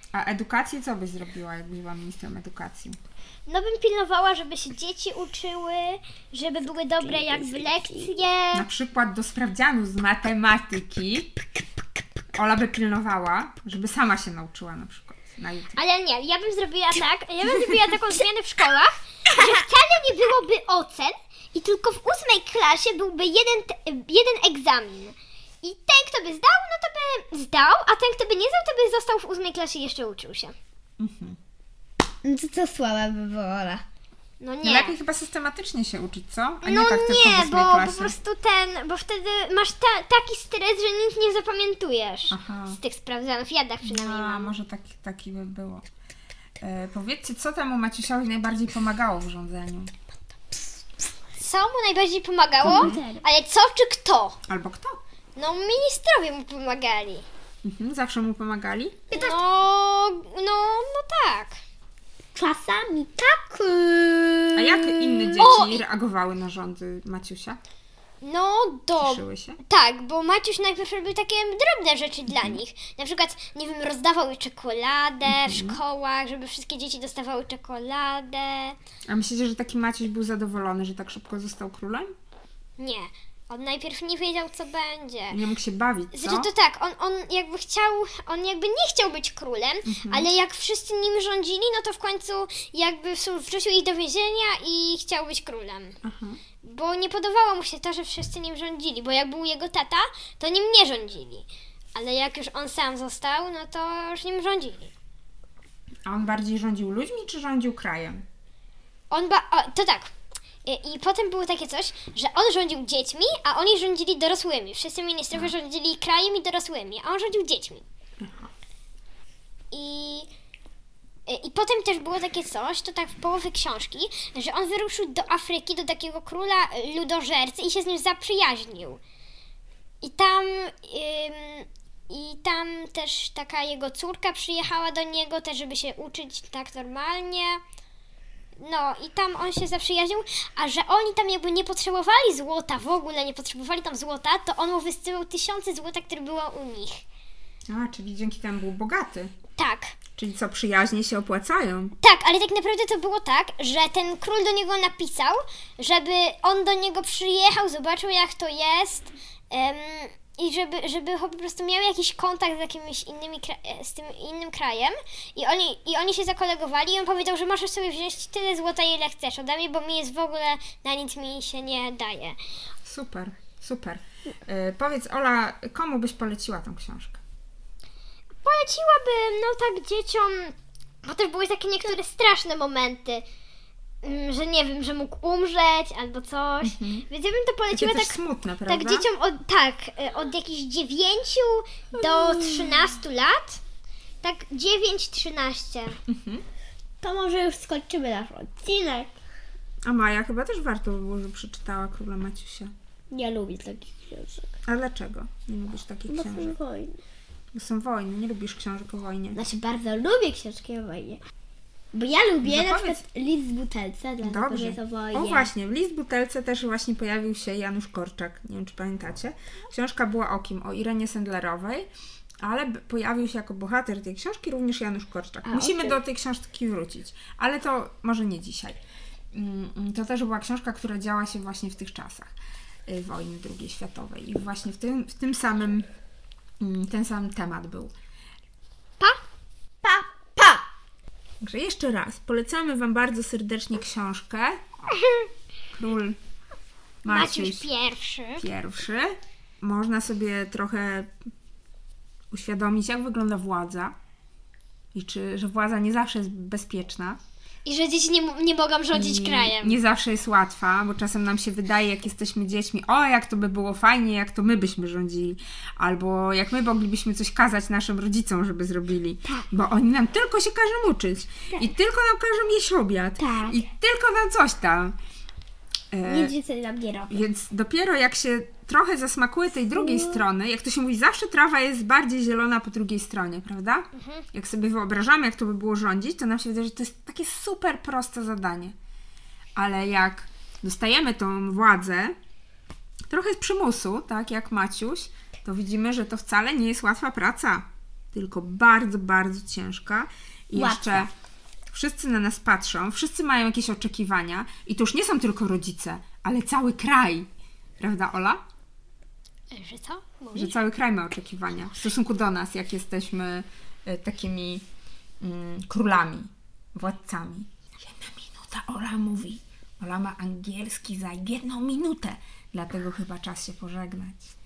A edukację co byś zrobiła, jakbyś była ministrem edukacji? No bym pilnowała, żeby się dzieci uczyły, żeby były dobre jakby lekcje. Na przykład do sprawdzianu z matematyki Ola by pilnowała, żeby sama się nauczyła na przykład na jutro. Ale nie, ja bym zrobiła tak, ja bym zrobiła taką zmianę w szkołach, że wcale nie byłoby ocen i tylko w ósmej klasie byłby jeden, te- jeden egzamin. I ten, kto by zdał, no to by zdał, a ten, kto by nie zdał, to by został w ósmej klasie i jeszcze uczył się. No to co słaba by była Ola. No nie. Nie. Lepiej chyba systematycznie się uczyć, co? A No tak tylko w nie, ósmej bo klasie. po prostu ten, bo wtedy masz ta, taki stres, że nic nie zapamiętujesz Aha. z tych sprawdzianów. Ja tak przynajmniej A, mam. może taki, taki by było. E, powiedzcie, co temu Maciusiowi najbardziej pomagało w rządzeniu? Co mu najbardziej pomagało? Komputer. Ale co czy kto? Albo kto? No ministrowie mu pomagali. Mhm, zawsze mu pomagali? No, no, no tak. Czasami tak. yy, A jak inne O, dzieci reagowały na rządy Maciusia? No dobrze. Cieszyły się? Tak, bo Maciuś najpierw robił takie drobne rzeczy dla Mhm. nich. Na przykład, nie wiem, rozdawał czekoladę w Mhm. szkołach, żeby wszystkie dzieci dostawały czekoladę. A myślicie, że taki Maciuś był zadowolony, że tak szybko został królem? Nie, on najpierw nie wiedział, co będzie. Nie mógł się bawić, co? Tak. Znaczy to tak, on, on jakby chciał, on jakby nie chciał być królem, ale jak wszyscy nim rządzili, no to w końcu jakby w- wrzucił ich do więzienia i chciał być królem. Aha. bo nie podobało mu się to, że wszyscy nim rządzili, bo jak był jego tata, to nim nie rządzili. Ale jak już on sam został, no to już nim rządzili. A on bardziej rządził ludźmi, czy rządził krajem? On ba- o, to tak. I, I potem było takie coś, że on rządził dziećmi, a oni rządzili dorosłymi. Wszyscy ministrowie rządzili krajem i dorosłymi, a on rządził dziećmi. I, I potem też było takie coś, to tak w połowie książki, że on wyruszył do Afryki, do takiego króla y, ludożercy i się z nim zaprzyjaźnił. I tam, ym, i tam też taka jego córka przyjechała do niego, też żeby się uczyć tak normalnie. No i tam on się zaprzyjaźnił, a że oni tam jakby nie potrzebowali złota, w ogóle nie potrzebowali tam złota, to on mu wysyłał tysiące złota, które było u nich. A, czyli dzięki temu był bogaty. Tak. Czyli co, przyjaźnie się opłacają? Tak, ale tak naprawdę to było tak, że ten król do niego napisał, żeby on do niego przyjechał, zobaczył jak to jest em, i żeby, żeby po prostu miał jakiś kontakt z jakimś innymi, kra- e, z tym innym krajem i oni, i oni się zakolegowali i on powiedział, że możesz sobie wziąć tyle złota ile chcesz ode mnie, bo mi jest w ogóle na nic mi się nie daje. Super, super. E, powiedz, Ola, komu byś poleciła tą książkę? poleciłabym, no tak dzieciom, bo też były takie niektóre straszne momenty, mm, że nie wiem, że mógł umrzeć albo coś, więc ja bym to Mhm. Takie poleciła też tak, smutne, no. prawda? tak dzieciom od, tak, y, od jakichś 9 do 13 lat, tak 9-13. To może już skończymy nasz odcinek. A Maja chyba też warto by było, że przeczytała Króla Maciusia. Nie lubię takich książek. A dlaczego nie lubisz takich Bo są książek? wojny. Bo są wojny, nie lubisz książek o wojnie. Znaczy bardzo lubię książki o wojnie. Bo ja lubię No na powiedz. przykład list z butelce, dlatego że Dobrze. jest o wojnie. O właśnie, w List Butelce też właśnie pojawił się Janusz Korczak, nie wiem czy pamiętacie. Książka była o kim? O Irenie Sendlerowej, ale b- pojawił się jako bohater tej książki również Janusz Korczak. A, Musimy okej. do tej książki wrócić, ale to może nie dzisiaj. Mm, mm, To też była książka, która działa się właśnie w tych czasach y, wojny II światowej i właśnie w tym, w tym samym, mm, ten sam temat był. Pa, pa! Także jeszcze raz, polecamy Wam bardzo serdecznie książkę Król Maciuś Maciuś pierwszy. pierwszy. Można sobie trochę uświadomić, jak wygląda władza i czy, że władza nie zawsze jest bezpieczna. I że dzieci nie, m- nie mogą rządzić I krajem. Mm, Nie zawsze jest łatwa, bo czasem nam się wydaje, jak jesteśmy dziećmi, o jak to by było fajnie, jak to my byśmy rządzili, albo jak my moglibyśmy coś kazać naszym rodzicom, żeby zrobili, Tak. bo oni nam tylko się każą uczyć i tylko nam każą jeść obiad Tak. i tylko nam coś tam. E, Nic więcej nam nie robi. więc dopiero jak się trochę zasmakuje tej drugiej strony, jak to się mówi, zawsze trawa jest bardziej zielona po drugiej stronie, prawda? Jak sobie wyobrażamy, jak to by było rządzić, to nam się wydaje, że to jest takie super proste zadanie. Ale jak dostajemy tą władzę, trochę z przymusu, tak jak Maciuś, to widzimy, że to wcale nie jest łatwa praca, tylko bardzo, bardzo ciężka. I Łatwa. jeszcze wszyscy na nas patrzą, wszyscy mają jakieś oczekiwania i to już nie są tylko rodzice, ale cały kraj. Prawda, Ola? E, Że co? Że Mówisz? cały kraj ma oczekiwania w stosunku do nas, jak jesteśmy e, takimi mm, królami, władcami. Jedna minuta, Ola mówi. Ola ma angielski za jedną minutę, dlatego chyba czas się pożegnać.